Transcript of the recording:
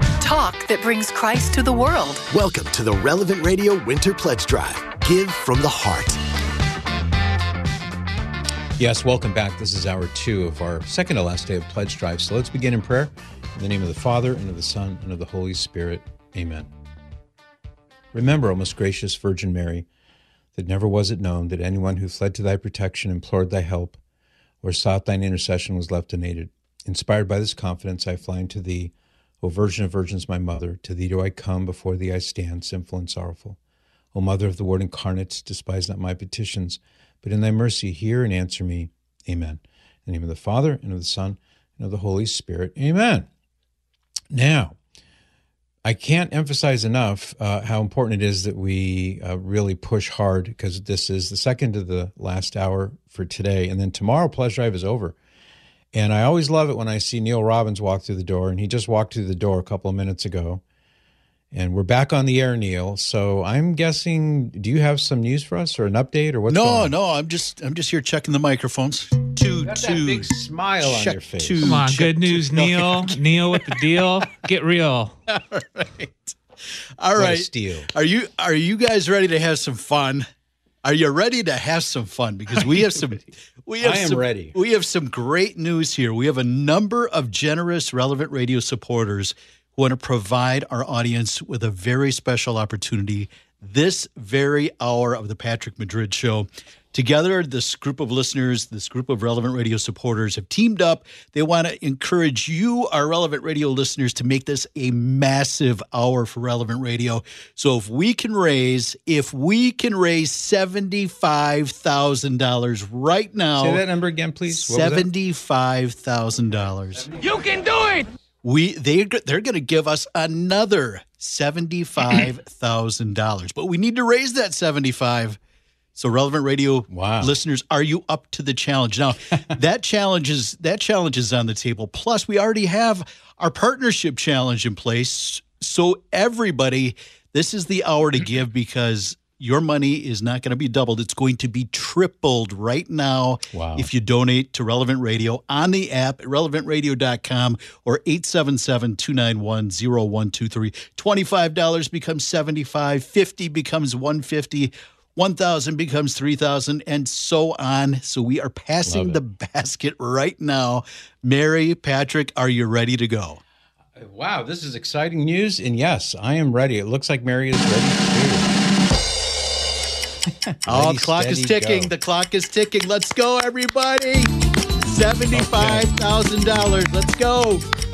Talk that brings Christ to the world. Welcome to the Relevant Radio Winter Pledge Drive. Give from the heart. Yes, welcome back. This is hour two of our second to last day of Pledge Drive. So let's begin in prayer. In the name of the Father, and of the Son, and of the Holy Spirit. Amen. Remember, O most gracious Virgin Mary, that never was it known that anyone who fled to thy protection, implored thy help, or sought thine intercession was left unaided. Inspired by this confidence, I fly unto thee, O Virgin of Virgins, my mother. To thee do I come, before thee I stand, sinful and sorrowful. O Mother of the Word incarnate, despise not my petitions, but in thy mercy hear and answer me. Amen. In the name of the Father, and of the Son, and of the Holy Spirit. Amen. Now, I can't emphasize enough uh, how important it is that we uh, really push hard because this is the second to the last hour for today. And then tomorrow, Pledge Drive is over. And I always love it when I see Neil Robbins walk through the door, and he just walked through the door a couple of minutes ago. And we're back on the air, Neil. So I'm guessing, do you have some news for us or an update or what's no, going on? no. no, I'm just I'm just here checking the microphones. To Got to that big smile on your face. to- Come on, check good news, no, Neil. Neil with the deal. Get real. All right. All What a steal. Are you are you guys ready to have some fun? Are you ready to have some fun? Because we have some we have I am some, ready. We have some great news here. We have a number of generous relevant radio supporters who want to provide our audience with a very special opportunity this very hour of the Patrick Madrid show. Together, this group of listeners, this group of relevant radio supporters have teamed up. They want to encourage you, our relevant radio listeners, to make this a massive hour for relevant radio. So if we can raise, if we can raise seventy-five thousand dollars right now, Say that number again, please. What was that? seventy-five thousand dollars. You can do it. We they they're going to give us another seventy-five thousand dollars, but we need to raise that seventy-five. So, relevant radio Wow. listeners, are you up to the challenge? Now, that challenge is that challenge is on the table. Plus, we already have our partnership challenge in place. So, everybody, this is the hour to give because your money is not going to be doubled. It's going to be tripled right now Wow. if you donate to Relevant Radio on the app at relevantradio.com or 877-291-0123. $25 becomes 75, 50 becomes 150, 1000 becomes 3000 and so on. So we are passing the basket right now. Mary, Patrick, are you ready to go? Wow, this is exciting news. And yes, I am ready. It looks like Mary is ready too. Oh, the clock is ticking. go. The clock is ticking. Let's go, everybody. $75,000. Let's go.